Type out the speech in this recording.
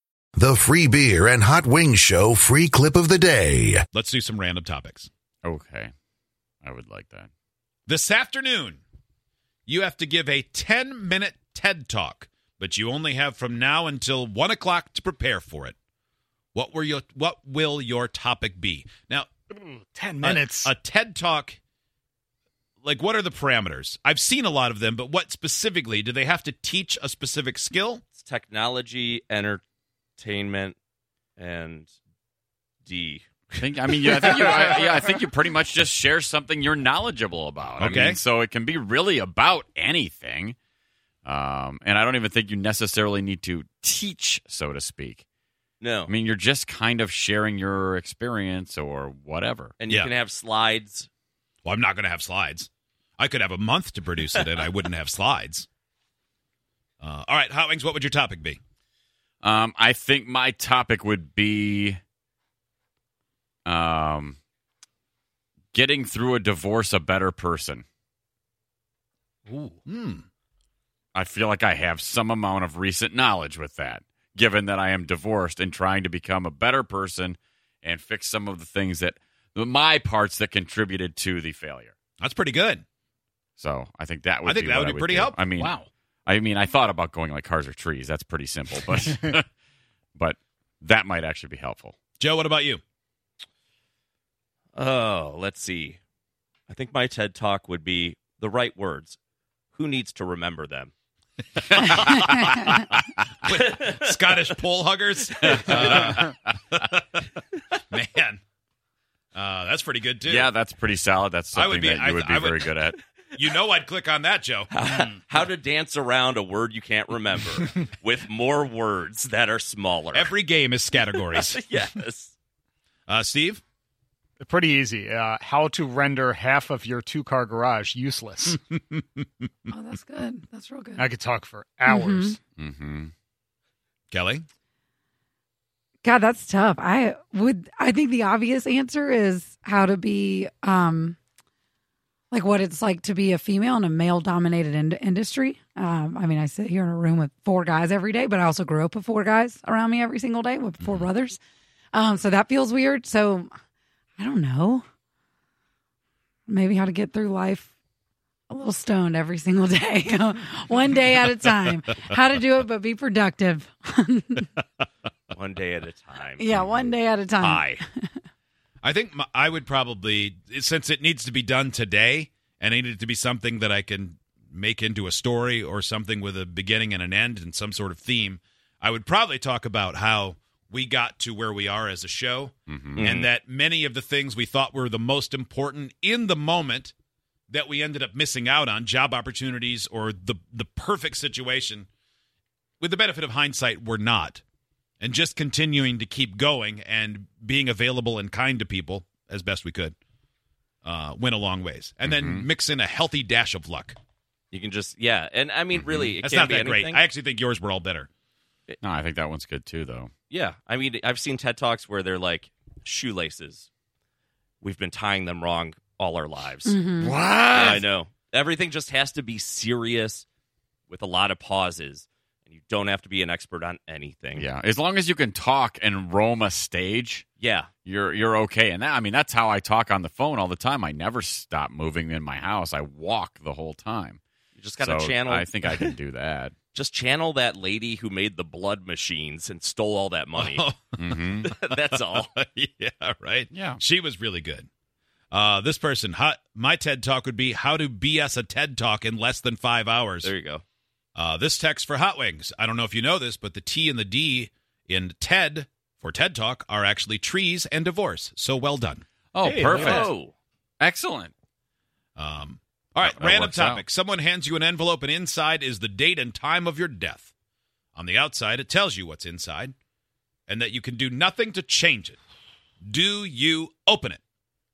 The Free Beer and Hot Wings Show free clip of the day. Let's do some random topics. Okay. I would like that. This afternoon, you have to give a 10 minute TED talk, but you only have from now until 1 o'clock to prepare for it. What were your what will your topic be? Now, 10 a- minutes. A, TED talk like what are the parameters? I've seen a lot of them, but what specifically do they have to teach a specific skill? It's technology, entertainment, and D. I think I mean yeah, I think you I, yeah, I think you pretty much just share something you're knowledgeable about. I Okay. mean, so it can be really about anything. Um, and I don't even think you necessarily need to teach, so to speak. No. I mean, you're just kind of sharing your experience or whatever. and you Yeah. can have slides. Well, I'm not going to have slides. I could have a month to produce it and I wouldn't have slides. Uh, all right, Hot Wings, what would your topic be? Um, I think my topic would be um, getting through a divorce a better person. Ooh. Hmm. I feel like I have some amount of recent knowledge with that, given that I am divorced and trying to become a better person and fix some of the things that my parts that contributed to the failure. That's pretty good. So I think that would. I think be that what would be pretty do. helpful. I mean, wow. I mean, I thought about going like cars or trees. That's pretty simple, but but that might actually be helpful. Joe, what about you? Oh, let's see. I think my TED talk would be the right words. Who needs to remember them? Scottish pole huggers. Uh, man, uh, that's pretty good too. Yeah, that's pretty solid. That's I something would be- that you I- would be I would- very good at. you know I'd click on that, Joe. How to dance around a word you can't remember with more words that are smaller. Every game is categories. yes. Uh, Steve, Pretty easy. Uh, how to render half of your two car garage useless. Oh, that's good. That's real good. I could talk for hours. Mm-hmm. hmm Kelly, God, that's tough. I would I think the obvious answer is how to be um like what it's like to be a female in a male dominated in- industry. Um I mean, I sit here in a room with four guys every day, but I also grew up with four guys around me every single day with 4 brothers. Um so that feels weird. So I don't know. Maybe how to get through life a little stoned every single day, one day at a time. How to do it, but be productive. One day at a time. Yeah, one day at a time. Hi. I think my, I would probably since it needs to be done today and it needed to be something that I can make into a story or something with a beginning and an end and some sort of theme. I would probably talk about how we got to where we are as a show. hmm Mhm. and that many of the things we thought were the most important in the moment that we ended up missing out on job opportunities or the the perfect situation with the benefit of hindsight were not and just continuing to keep going and being available and kind to people as best we could uh, went a long ways and Mhm. Mm-hmm. then mix in a healthy dash of luck You can just yeah, and I mean really, it that's not can't be that great anything. i actually think yours were all better No, I think that one's good too, though. Yeah, I mean, I've seen TED talks where they're like shoelaces. We've been tying them wrong all our lives. Mhm. Ah, Yeah, I know. Everything just has to be serious with a lot of pauses, and you don't have to be an expert on anything. Yeah, as long as you can talk and roam a stage, Yeah. you're you're okay. And that, I mean, that's how I talk on the phone all the time. I never stop moving in my house. I walk the whole time. You just got to So channel I think I can do that. just channel that lady who made the blood machines and stole all that money. hmm That's all. yeah right Yeah. She was really good. Uh, this person, how, my TED talk would be how to BS a TED talk in less than five hours. There you go. Uh, this text for Hot Wings. I don't know if you know this, but the T and the D in TED for TED Talk are actually trees and divorce. So well done. Oh, Hey, look at perfect. that. Oh, Excellent. Um, all right, That- that random works out. topic. Someone hands you an envelope, and inside is the date and time of your death. On the outside, it tells you what's inside. and that you can do nothing to change it. Do you open it?